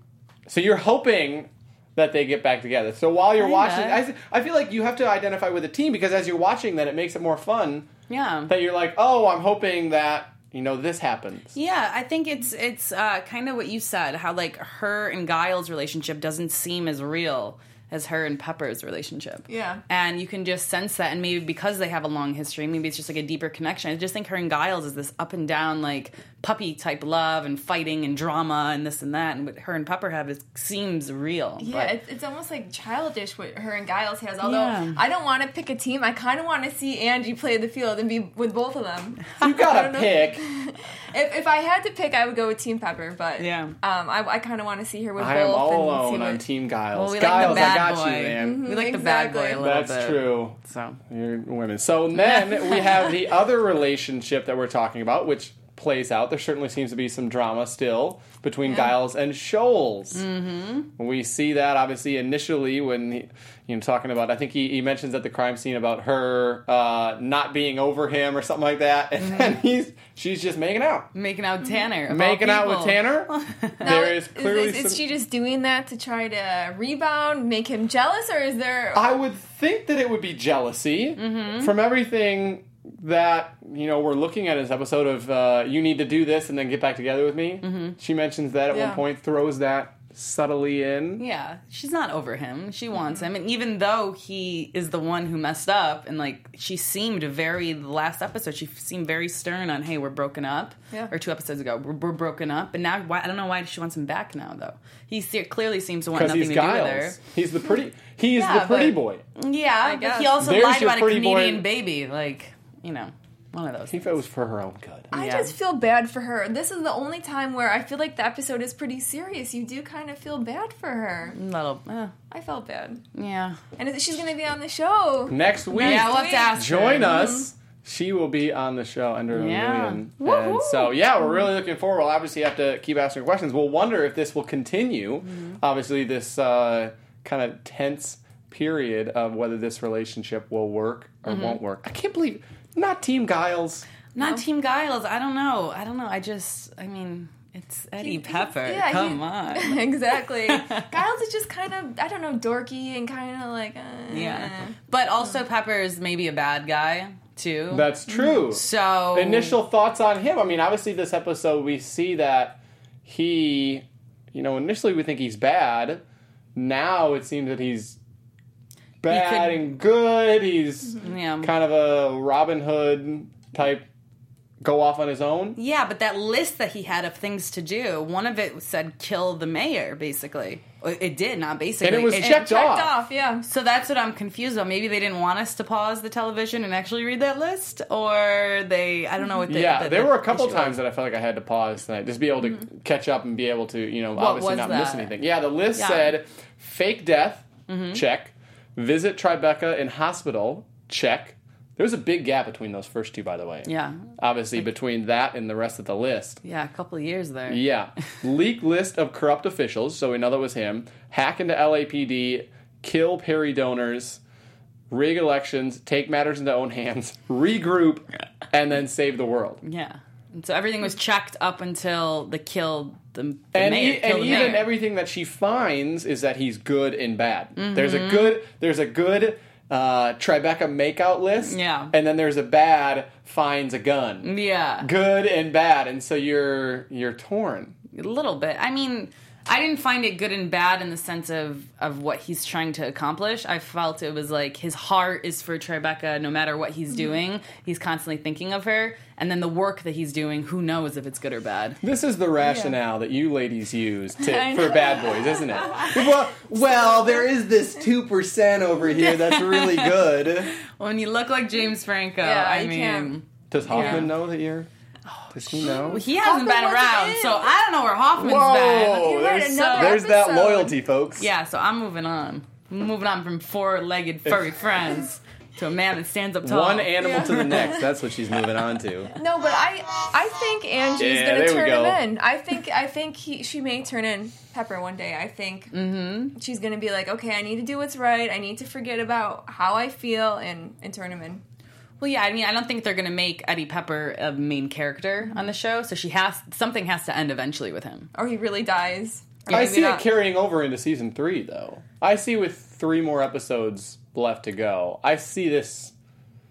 So you're hoping that they get back together. So while you're Kinda. watching, I, s- I feel like you have to identify with a team because as you're watching, then it makes it more fun Yeah, that you're like, oh, I'm hoping that you know this happens. yeah. I think it's it's uh, kind of what you said. How like her and Giles' relationship doesn't seem as real as her and Pepper's relationship. Yeah. and you can just sense that. And maybe because they have a long history, maybe it's just like a deeper connection. I just think her and Giles is this up and down like puppy type love and fighting and drama and this and that. And what her and Pepper have it seems real. Yeah, but- it's, it's almost like childish what her and Giles has. Although Yeah. I don't want to pick a team. I kind of want to see Angie play the field and be with both of them. You gotta pick. If, if I had to pick, I would go with Team Pepper. But Yeah. um, I, I kind of want to see her with I both. am all and alone See on what, Team Giles. Well, we like the Giles, I bad got boy. Mm-hmm. you, man. we like the bad boy a Mm-hmm, Exactly. little That's bit. true. So You're women. So then we have the other relationship that we're talking about, which plays out. There certainly seems to be some drama still between Giles and Shoals. Mm-hmm. We see that obviously initially when he, you know talking about. I think he, he mentions at the crime scene about her uh, not being over him or something like that, and then he's she's just making out, making out with Tanner, of all making out with people. Tanner. Now, there is clearly is, some. she just doing that to try to rebound, make Oh, him jealous, or is there? I would think that it would be jealousy from everything that you know we're looking at in this episode of uh, you need to do this and then get back together with me. She mentions that at Yeah. one point, throws that subtly in. Yeah, she's not over him. She wants Mm-hmm. him, and even though he is the one who messed up, and like she seemed very the last episode, she seemed very stern on, "Hey, we're broken up," Yeah. or two episodes ago, we're, we're broken up, and now why, I don't know why she wants him back now though. He se- clearly seems to want Because nothing he's to do Giles. with He's the pretty. He's Yeah, the pretty but- boy. her. Yeah, but guess. he also There's lied your about a pretty boy. Canadian baby, like you know, one of those. He goes for her own good. I Yeah. just feel bad for her. This is the only time where I feel like the episode is pretty serious. You do kind of feel bad for her. Mm. little, uh, I felt bad. yeah, And is- she's going to be on the show. Next week, yeah. We'll have to ask. her. join us. She will be on the show under Yeah. a million. And so, yeah, we're really looking forward. We'll obviously have to keep asking questions. We'll wonder if this will continue. Mm-hmm. Obviously, this uh, kind of tense period of whether this relationship will work or Mm-hmm. won't work. I can't believe not Team Giles. Not Team Giles. I don't know. I don't know. I just, I mean, it's Eddie Pepper. yeah, he- Come on. exactly. Giles is just kind of, I don't know, dorky and kind of like, uh, Yeah. But also, Pepper is maybe a bad guy, too. That's true. so. initial thoughts on him. I mean, obviously, this episode we see that he, you know, initially we think he's bad. Now it seems that he's bad could- and good. He's Yeah. kind of a Robin Hood type, go off on his own. yeah, but that list that he had of things to do, one of it said kill the mayor, basically. It did, not basically. And it was checked, checked off. off. Yeah. So that's what I'm confused about. Maybe they didn't want us to pause the television and actually read that list, or they, I don't know what they. yeah, the- there the were a couple issue was. times that I felt like I had to pause tonight, just be able to catch up and be able to, you know, obviously was not miss that? anything. Yeah, the list Yeah. Mm-hmm. said fake death, check. Visit Tribeca in hospital, check. There was a big gap between those first two, by the way. Yeah. Obviously, between that and the rest of the list. Yeah, a couple of years there. Yeah. Leak list of corrupt officials, so we know that was him. Hack into LAPD, kill Perry donors, rig elections, take matters into own hands, regroup, and then save the world. Yeah. And so everything was checked up until the kill the, the and, mayor. e- kill and the even mayor. everything that she finds is that he's good and bad. Mm-hmm. There's a good there's a good uh, Tribeca makeout list, Yeah. Mm. and then there's a bad finds a gun. yeah, Good and bad, and so you're you're torn. a little bit. I mean, I didn't find it good and bad in the sense of of what he's trying to accomplish. I felt it was like his heart is for Tribeca. No matter what Mm-hmm. he's doing, he's constantly thinking of her. And then the work that he's doing, who knows if it's good or bad? This is the rationale that you ladies use to, I for know. bad boys, isn't it? Well, well, there is this two percent over here that's really good. When you look like James Franco, Yeah, I you mean, can't- Does Hoffman know that you're? Does he know? Oh, he hasn't Hoffman been wasn't around, in. so I don't know where Hoffman's been. You're right, there's, another there's that episode. loyalty, folks. Yeah, so I'm moving on. I'm moving on from four-legged furry friends to a man that stands up tall. One animal Yeah. to the next. That's what she's moving on to. No, but I I think Angie's Yeah, gonna there we turn go. him in. I think I think he she may turn in Pepper one day. I think Mm-hmm. she's gonna be like, okay, I need to do what's right. I need to forget about how I feel and and turn him in. Well, yeah, I mean, I don't think they're going to make Eddie Pepper a main character on the show, so she has something has to end eventually with him. Or he really dies. Or I maybe see not. it carrying over into season three, though. I see with three more episodes left to go. I see this.